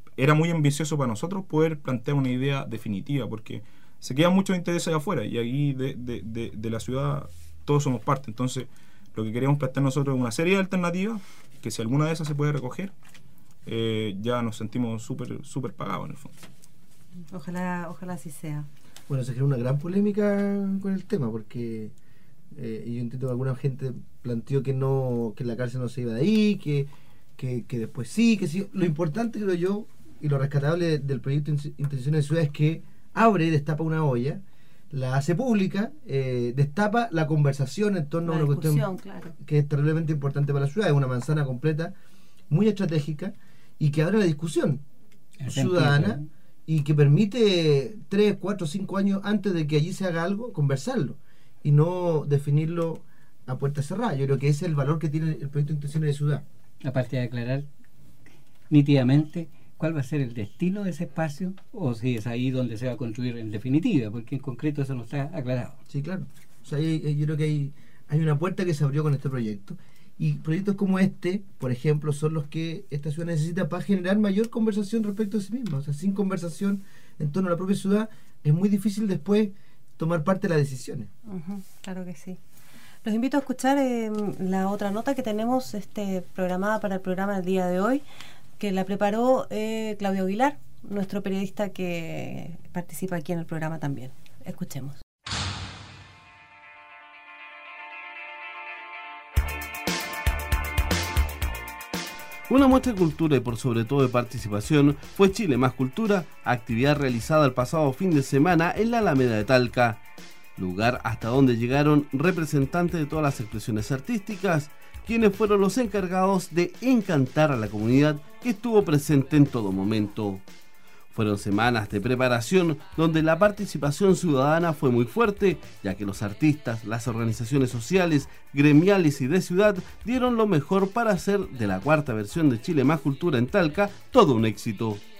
era muy ambicioso para nosotros poder plantear una idea definitiva, porque se quedan muchos intereses afuera y ahí de, de, de, la ciudad todos somos parte. Entonces, lo que queremos plantear nosotros es una serie de alternativas que si alguna de esas se puede recoger, eh, ya nos sentimos súper super pagados en el fondo. Ojalá, ojalá así sea. Bueno, se generó una gran polémica con el tema porque eh, yo entiendo que alguna gente planteó que no que la cárcel no se iba de ahí, que, que, después sí, que sí. Lo importante creo yo y lo rescatable del proyecto Intenciones de Ciudad es que abre, destapa una olla, la hace pública, eh, destapa la conversación en torno a una cuestión que es terriblemente importante para la ciudad, es una manzana completa, muy estratégica y que abre la discusión ciudadana y que permite 3, 4, 5 años antes de que allí se haga algo, conversarlo y no definirlo a puerta cerrada. Yo creo que ese es el valor que tiene el proyecto de intenciones de ciudad. Aparte de aclarar nítidamente cuál va a ser el destino de ese espacio o si es ahí donde se va a construir en definitiva, porque en concreto eso no está aclarado. Sí, claro. O sea, yo creo que hay, hay una puerta que se abrió con este proyecto. Y proyectos como este, por ejemplo, son los que esta ciudad necesita para generar mayor conversación respecto a sí misma. O sea, sin conversación en torno a la propia ciudad, es muy difícil después tomar parte de las decisiones. claro que sí. Los invito a escuchar eh, la otra nota que tenemos este, programada para el programa del día de hoy, que la preparó eh, Claudio Aguilar, nuestro periodista que participa aquí en el programa también. Escuchemos. Una muestra de cultura y por sobre todo de participación fue Chile Más Cultura, actividad realizada el pasado fin de semana en la Alameda de Talca, lugar hasta donde llegaron representantes de todas las expresiones artísticas, quienes fueron los encargados de encantar a la comunidad que estuvo presente en todo momento. Fueron semanas de preparación donde la participación ciudadana fue muy fuerte, ya que los artistas, las organizaciones sociales, gremiales y de ciudad dieron lo mejor para hacer de la cuarta versión de Chile Más Cultura en Talca todo un éxito.